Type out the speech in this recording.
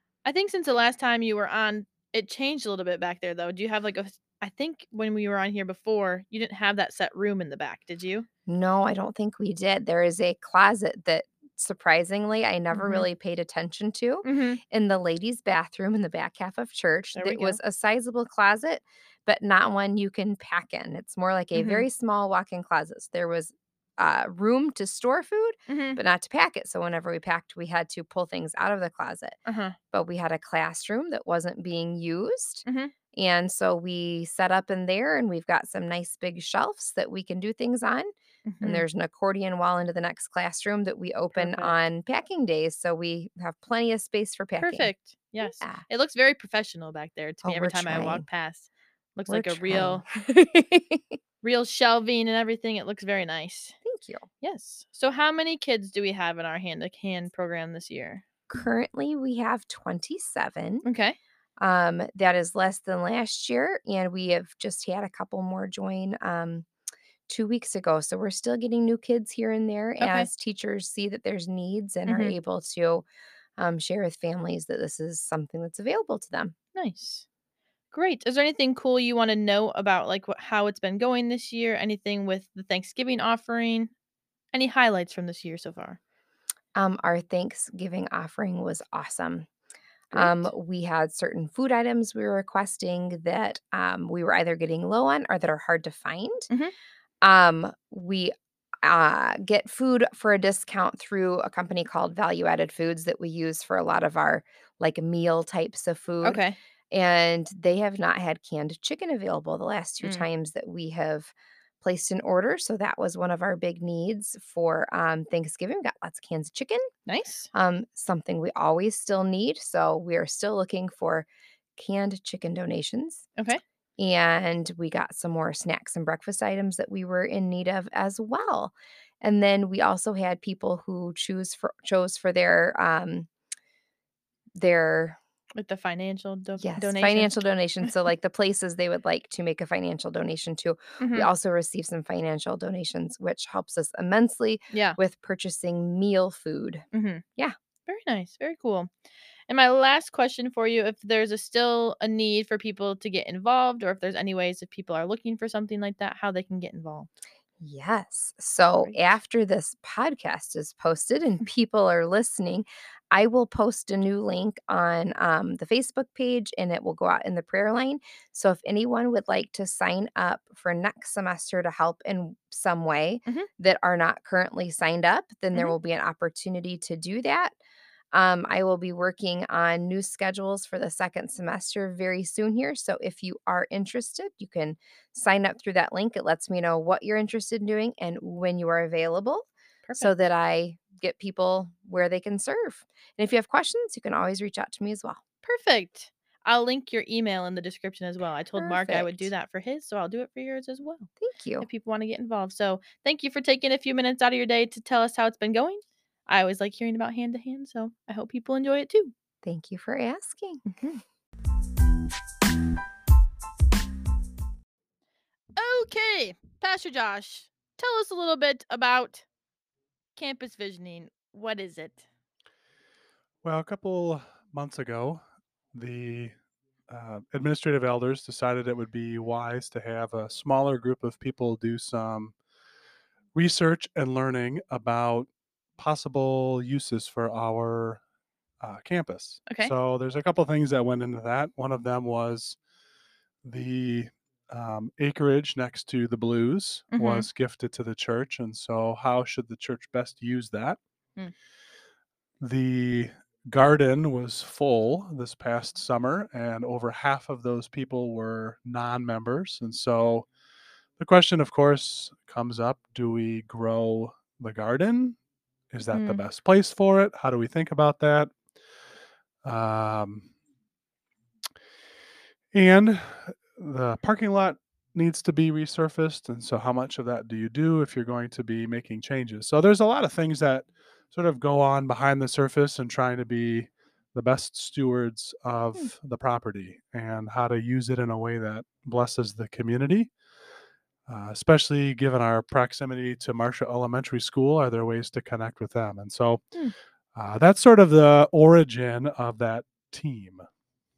I think since the last time you were on, it changed a little bit back there, though. Do you have like a? s- I think when we were on here before, you didn't have that set room in the back, did you? No, I don't think we did. There is a closet that surprisingly I never Mhm. really paid attention to. Mm-hmm. in the ladies' bathroom in the back half of church. There we It was a sizable closet, but not one you can pack in. It's more like a Mhm. very small walk in closet. So there was uh, room to store food, mm-hmm. but not to pack it. So whenever we packed, we had to pull things out of the closet. Uh huh. But we had a classroom that wasn't being used. Mhm. And so we set up in there, and we've got some nice big shelves that we can do things on and there's an accordion wall into the next classroom that we open Mm-hmm. Perfect. on packing days so we have plenty of space for packing Perfect. Yes. Yeah. It looks very professional back there to Oh, me every we're time I walk trying. past. Looks We're like a real, trying. real shelving and everything. It looks very nice. thank you Yes. So, how many kids do we have in our hand to hand program this year? currently we have 27 Okay. um that is less than last year and we have just had a couple more join um two weeks ago so we're still getting new kids here and there Okay. as teachers see that there's needs and are Mhm. able to um, share with families that this is something that's available to them Nice. Great. Is there anything cool you want to know about, like what, how it's been going this year? Anything with the Thanksgiving offering? Any highlights from this year so far? Um, our Thanksgiving offering was awesome. Great. Um, we had certain food items we were requesting that um, we were either getting low on or that are hard to find. Mhm. Um, we uh, get food for a discount through a company called Value Added Foods that we use for a lot of our like meal types of food. Okay. And they have not had canned chicken available the last two Mm. times that we have placed an order. So that was one of our big needs for um, Thanksgiving. We got lots of cans of chicken, Nice. um, something we always still need. So we are still looking for canned chicken donations. Okay. And we got some more snacks and breakfast items that we were in need of as well. And then we also had people who choose for chose for their um, their With the financial do- yes donation. financial donations. So like the places they would like to make a financial donation to. We Mhm. also receive some financial donations, which helps us immensely Yeah. with purchasing meal food. Mm-hmm. Yeah. Very nice. Very cool. And my last question for you if there's a still a need for people to get involved, or if there's any ways if people are looking for something like that, how they can get involved. Yes. So Great. after this podcast is posted and people are listening, I will post a new link on um, the Facebook page and it will go out in the prayer line. So if anyone would like to sign up for next semester to help in some way Mhm. that are not currently signed up, then there Mhm. will be an opportunity to do that. Um, I will be working on new schedules for the second semester very soon here. So if you are interested, you can sign up through that link. It lets me know what you're interested in doing and when you are available Perfect. so that I get people where they can serve. And if you have questions, you can always reach out to me as well. Perfect. I'll link your email in the description as well. I told Mark I would do that Perfect. for his, so I'll do it for yours as well Thank you. if people want to get involved. So thank you for taking a few minutes out of your day to tell us how it's been going. I always like hearing about hand to hand, so I hope people enjoy it too. Thank you for asking. Okay, Pastor Josh, tell us a little bit about campus visioning. What is it? Well, a couple months ago, the uh, administrative elders decided it would be wise to have a smaller group of people do some research and learning about possible uses for our uh, campus. Okay. So there's a couple things that went into that. One of them was the um, acreage next to the Blues Mhm. was gifted to the church, and so how should the church best use that? Mm. The garden was full this past summer, and over half of those people were non members. And so the question, of course, comes up do we grow the garden? Is that the Mm. best place for it? How do we think about that? Um, and the parking lot needs to be resurfaced. And so, how much of that do you do if you're going to be making changes? So, there's a lot of things that sort of go on behind the surface and trying to be the best stewards of the property and how to use it in a way that blesses the community. Uh, especially given our proximity to Marshall Elementary School, are there ways to connect with them? And so Hmm. uh, that's sort of the origin of that team.